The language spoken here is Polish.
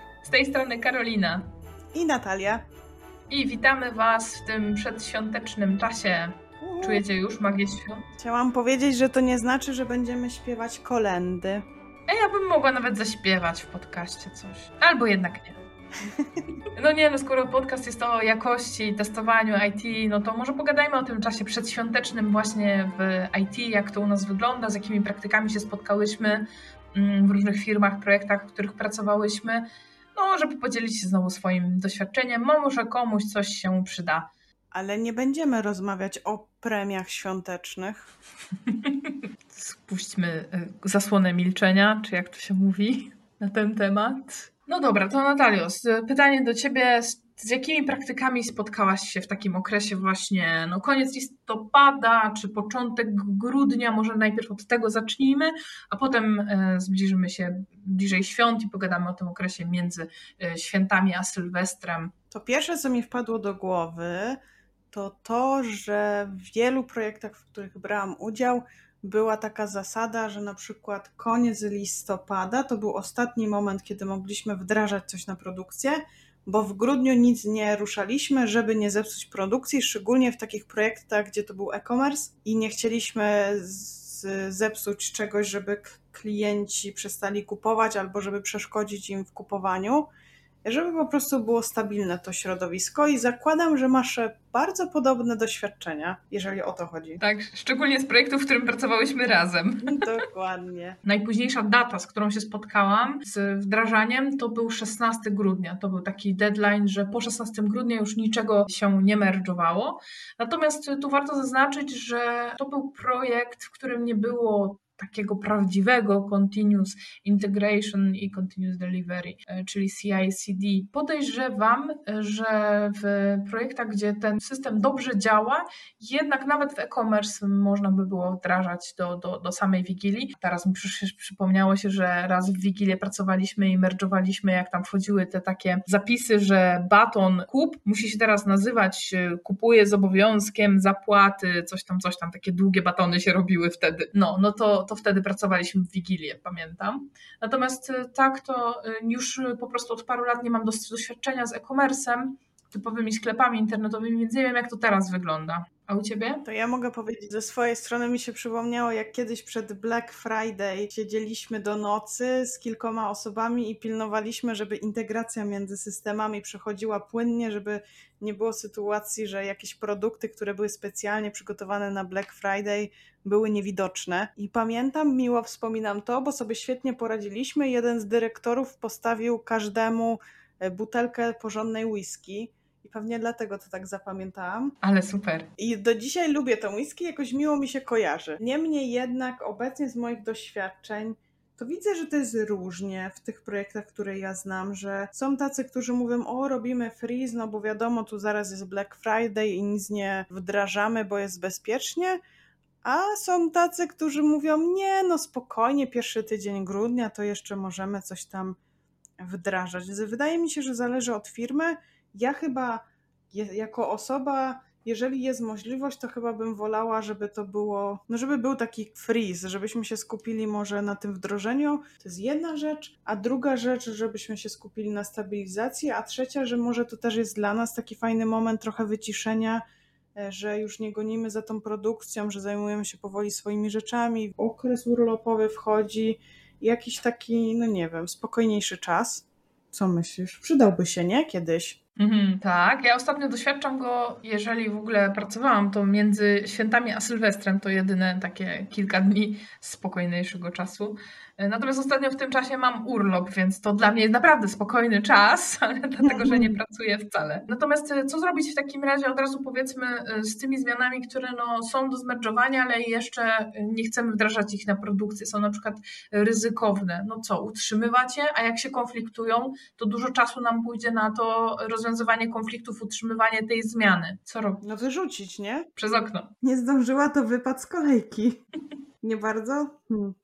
Z tej strony Karolina. I Natalia. I witamy Was w tym przedświątecznym czasie. Czujecie już magię świąt? Chciałam powiedzieć, że to nie znaczy, że będziemy śpiewać kolendy. A ja bym mogła nawet zaśpiewać w podcaście coś. Albo jednak nie. No nie, no skoro podcast jest o jakości, testowaniu IT, no to może pogadajmy o tym czasie przedświątecznym właśnie w IT, jak to u nas wygląda, z jakimi praktykami się spotkałyśmy mm, w różnych firmach, projektach, w których pracowałyśmy, no żeby podzielić się znowu swoim doświadczeniem, może komuś coś się przyda. Ale nie będziemy rozmawiać o premiach świątecznych. Spuśćmy y, zasłonę milczenia, czy jak to się mówi na ten temat. No dobra, to Natalio, pytanie do Ciebie. Z jakimi praktykami spotkałaś się w takim okresie właśnie, no koniec listopada czy początek grudnia, może najpierw od tego zacznijmy, a potem e, zbliżymy się bliżej świąt i pogadamy o tym okresie między e, świętami a Sylwestrem. To pierwsze, co mi wpadło do głowy, to to, że w wielu projektach, w których brałam udział, była taka zasada, że na przykład koniec listopada to był ostatni moment, kiedy mogliśmy wdrażać coś na produkcję, bo w grudniu nic nie ruszaliśmy, żeby nie zepsuć produkcji, szczególnie w takich projektach, gdzie to był e-commerce i nie chcieliśmy zepsuć czegoś, żeby klienci przestali kupować albo żeby przeszkodzić im w kupowaniu żeby po prostu było stabilne to środowisko i zakładam, że masz bardzo podobne doświadczenia, jeżeli o to chodzi. Tak, szczególnie z projektu, w którym pracowałyśmy razem. Dokładnie. Najpóźniejsza data, z którą się spotkałam z wdrażaniem, to był 16 grudnia. To był taki deadline, że po 16 grudnia już niczego się nie merdżowało. Natomiast tu warto zaznaczyć, że to był projekt, w którym nie było takiego prawdziwego continuous integration i continuous delivery, e, czyli CI/CD. Podejrzewam, że w projektach, gdzie ten system dobrze działa, jednak nawet w e-commerce można by było wdrażać do, do, do samej Wigilii. Teraz mi przypomniało się, że raz w Wigilię pracowaliśmy i merge'owaliśmy, jak tam wchodziły te takie zapisy, że baton kup musi się teraz nazywać e, kupuje z obowiązkiem zapłaty, coś tam, coś tam, takie długie batony się robiły wtedy. No, no to, to wtedy pracowaliśmy w Wigilię, pamiętam. Natomiast y, tak, to y, już po prostu od paru lat nie mam doświadczenia z e-commerce'em, typowymi sklepami internetowymi, więc nie wiem, jak to teraz wygląda. A u ciebie? To ja mogę powiedzieć, ze swojej strony mi się przypomniało, jak kiedyś przed Black Friday siedzieliśmy do nocy z kilkoma osobami i pilnowaliśmy, żeby integracja między systemami przechodziła płynnie, żeby nie było sytuacji, że jakieś produkty, które były specjalnie przygotowane na Black Friday, były niewidoczne. I pamiętam, miło wspominam to, bo sobie świetnie poradziliśmy. Jeden z dyrektorów postawił każdemu e, butelkę porządnej whisky pewnie dlatego to tak zapamiętałam. Ale super. I do dzisiaj lubię tę whisky, jakoś miło mi się kojarzy. Niemniej jednak obecnie z moich doświadczeń to widzę, że to jest różnie w tych projektach, które ja znam, że są tacy, którzy mówią, o robimy freeze, no bo wiadomo, tu zaraz jest Black Friday i nic nie wdrażamy, bo jest bezpiecznie, a są tacy, którzy mówią, nie, no spokojnie, pierwszy tydzień grudnia to jeszcze możemy coś tam wdrażać. Wydaje mi się, że zależy od firmy, ja chyba jako osoba, jeżeli jest możliwość, to chyba bym wolała, żeby to było, no żeby był taki freeze, żebyśmy się skupili może na tym wdrożeniu. To jest jedna rzecz, a druga rzecz, żebyśmy się skupili na stabilizacji, a trzecia, że może to też jest dla nas taki fajny moment trochę wyciszenia, e, że już nie gonimy za tą produkcją, że zajmujemy się powoli swoimi rzeczami. Okres urlopowy wchodzi, jakiś taki, no nie wiem, spokojniejszy czas. Co myślisz? Przydałby się, nie? Kiedyś. Mhm, tak, ja ostatnio doświadczam go, jeżeli w ogóle pracowałam, to między świętami a Sylwestrem to jedyne takie kilka dni spokojniejszego czasu. E, natomiast ostatnio w tym czasie mam urlop, więc to dla mnie jest naprawdę spokojny czas, ale dlatego, że nie pracuję wcale. Natomiast e, co zrobić w takim razie od razu powiedzmy e, z tymi zmianami, które no, są do zmerdżowania, ale jeszcze nie chcemy wdrażać ich na produkcję, są na przykład ryzykowne. No co, utrzymywać je, a jak się konfliktują, to dużo czasu nam pójdzie na to rozwiązywanie konfliktów, utrzymywanie tej zmiany. Co robić? No wyrzucić, nie? Przez okno. Nie zdążyła, to wypad z kolejki. Nie bardzo? Hmm.